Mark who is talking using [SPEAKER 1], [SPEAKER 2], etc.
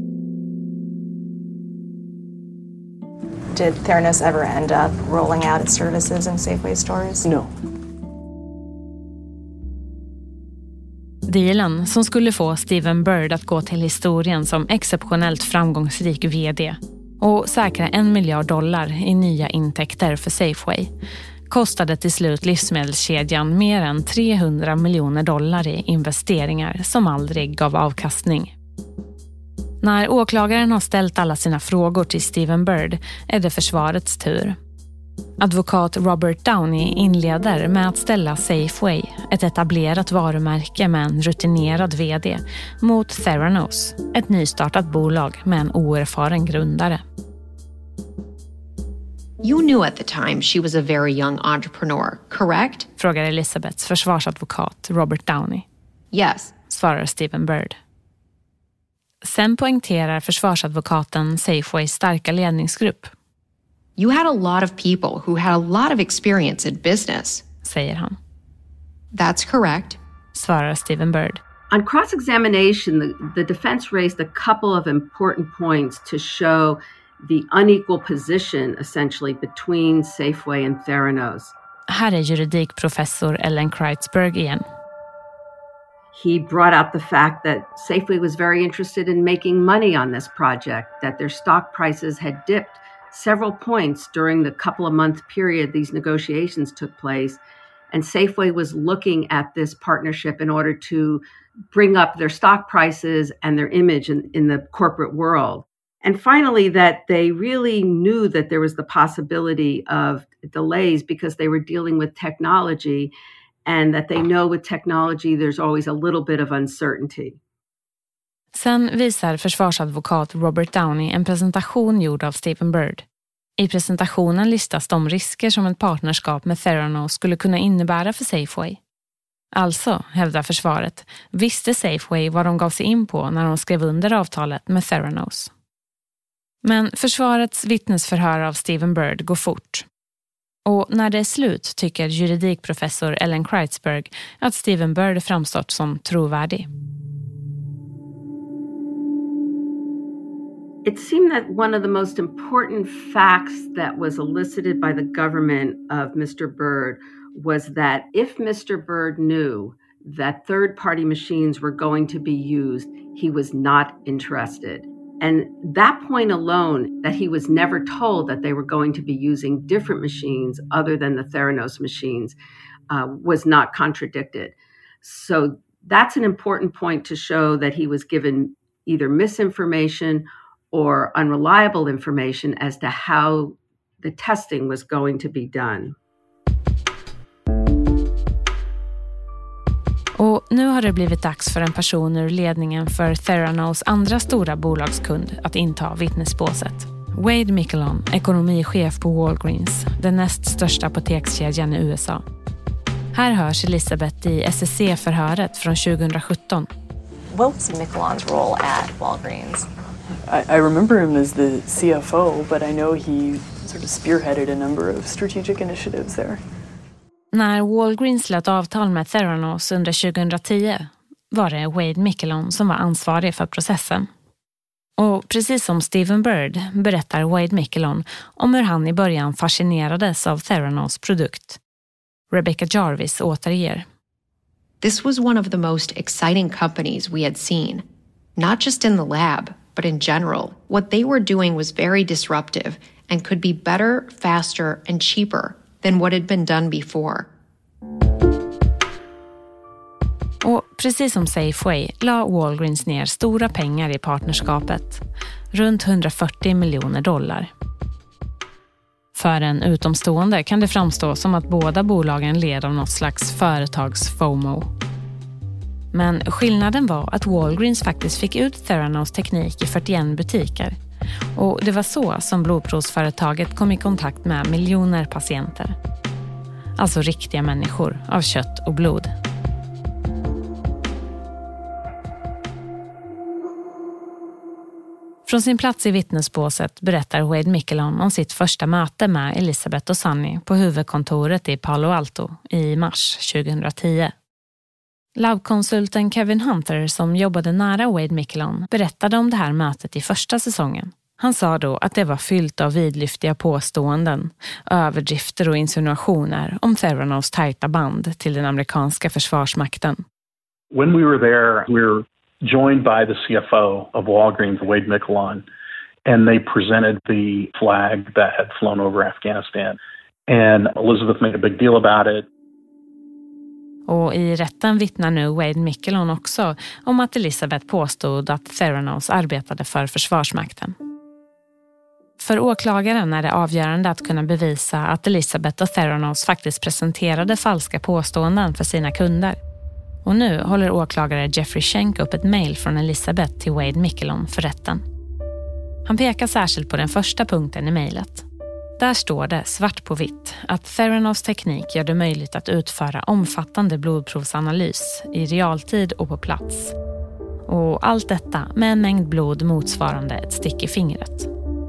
[SPEAKER 1] Did Theranos ever end up rolling out its services in Safeway stores?
[SPEAKER 2] No.
[SPEAKER 3] Dealen som skulle få Steven Bird att gå till historien som exceptionellt framgångsrik vd och säkra en miljard dollar i nya intäkter för Safeway kostade till slut livsmedelskedjan mer än 300 miljoner dollar i investeringar som aldrig gav avkastning. När åklagaren har ställt alla sina frågor till Steven Bird är det försvarets tur. Advokat Robert Downey inleder med att ställa Safeway, ett etablerat varumärke med en rutinerad vd, mot Theranos, ett nystartat bolag med en oerfaren grundare.
[SPEAKER 4] You knew at the time she was a very young entrepreneur, correct?
[SPEAKER 3] Frågar Elizabeths försvarsadvokat Robert Downey.
[SPEAKER 4] Yes.
[SPEAKER 3] Svarar Stephen Bird. Sen poängterar försvarsadvokaten Safeways starka ledningsgrupp.
[SPEAKER 4] You had a lot of people who had a lot of experience in business.
[SPEAKER 3] Säger han.
[SPEAKER 4] That's correct.
[SPEAKER 3] Svarar Stephen Bird.
[SPEAKER 5] On cross examination, the, the defense raised a couple of important points to show the unequal position essentially between Safeway and Theranos.
[SPEAKER 3] Här är juridikprofessor Ellen Kreitzberg igen.
[SPEAKER 5] He brought out the fact that Safeway was very interested in making money on this project, that their stock prices had dipped several points during the couple of month period these negotiations took place. And Safeway was looking at this partnership in order to bring up their stock prices and their image in, in the corporate world. And finally, that they really knew that there was the possibility of delays because they were dealing with technology, and that they know with technology there's always a little bit of uncertainty.
[SPEAKER 3] Sen visar försvarsadvokat Robert Downey en presentation gjord av Stephen Bird. I presentationen listas de risker som ett partnerskap med Theranos skulle kunna innebära för Safeway. Alltså, hävdar försvaret, visste Safeway vad de gav sig in på när de skrev under avtalet med Theranos. Men försvarets vittnesförhör av Stephen Bird går fort. Och när det är slut tycker juridikprofessor Ellen Kreitzberg att Stephen Bird framstått som trovärdig.
[SPEAKER 5] It seemed that one of the most important facts that was elicited by the government of Mr. Bird was that if Mr. Bird knew that third party machines were going to be used, he was not interested. And that point alone, that he was never told that they were going to be using different machines other than the Theranos machines, uh, was not contradicted. So that's an important point to show that he was given either misinformation or unreliable information as to how the testing was going to be done.
[SPEAKER 3] Nu har det blivit dags för en person ur ledningen för Theranos andra stora bolagskund att inta vittnesbåset. Wade Mickelon, ekonomichef på Walgreens, den näst största apotekskedjan i USA. Här hörs Elisabeth i SSC-förhöret från 2017.
[SPEAKER 1] What was Michelon's role at Walgreens?
[SPEAKER 2] I, I remember him as the CFO, but I know he sort of spearheaded a number of strategic initiatives there.
[SPEAKER 3] När Walgreens slöt avtal med Theranos under 2010 var det Wade Mickelon som var ansvarig för processen. Och precis som Steven Bird berättar Wade Mickelon om hur han i början fascinerades av Theranos produkt. Rebecca Jarvis återger.
[SPEAKER 4] This was one of the most exciting companies we had seen, not just in the lab, but in general. What they were doing was very disruptive and could be better, faster, and cheaper than what had been done before.
[SPEAKER 3] Och precis som Safeway la Walgreens ner stora pengar i partnerskapet. Runt 140 miljoner dollar. För en utomstående kan det framstå som att båda bolagen led av något slags företags-FOMO. Men skillnaden var att Walgreens faktiskt fick ut Theranos teknik i 41 butiker. Och det var så som blodprovsföretaget kom i kontakt med miljoner patienter. Alltså riktiga människor av kött och blod. Från sin plats i vittnesbåset berättar Wade Mickelon om sitt första möte med Elisabeth och Sunny på huvudkontoret i Palo Alto i mars 2010. Labkonsulten Kevin Hunter som jobbade nära Wade Mickelon berättade om det här mötet i första säsongen. Han sa då att det var fyllt av vidlyftiga påståenden, överdrifter och insinuationer om Theranos tajta band till den amerikanska försvarsmakten.
[SPEAKER 6] When we were there, we were joined by the CFO of Walgreens, Wade Mickelon, and they presented the flag that had flown over Afghanistan. And Elizabeth made a big deal about it.
[SPEAKER 3] Och i rätten vittnar nu Wade Mickelon också om att Elizabeth påstod att Theranos arbetade för Försvarsmakten. För åklagaren är det avgörande att kunna bevisa att Elizabeth och Theranos faktiskt presenterade falska påståenden för sina kunder. Och nu håller åklagare Jeffrey Schenk upp ett mejl från Elizabeth till Wade Mickelon för rätten. Han pekar särskilt på den första punkten i mejlet. Där står det svart på vitt att Theranos teknik gör det möjligt att utföra omfattande blodprovsanalys i realtid och på plats. Och allt detta med en mängd blod motsvarande ett stick i fingret.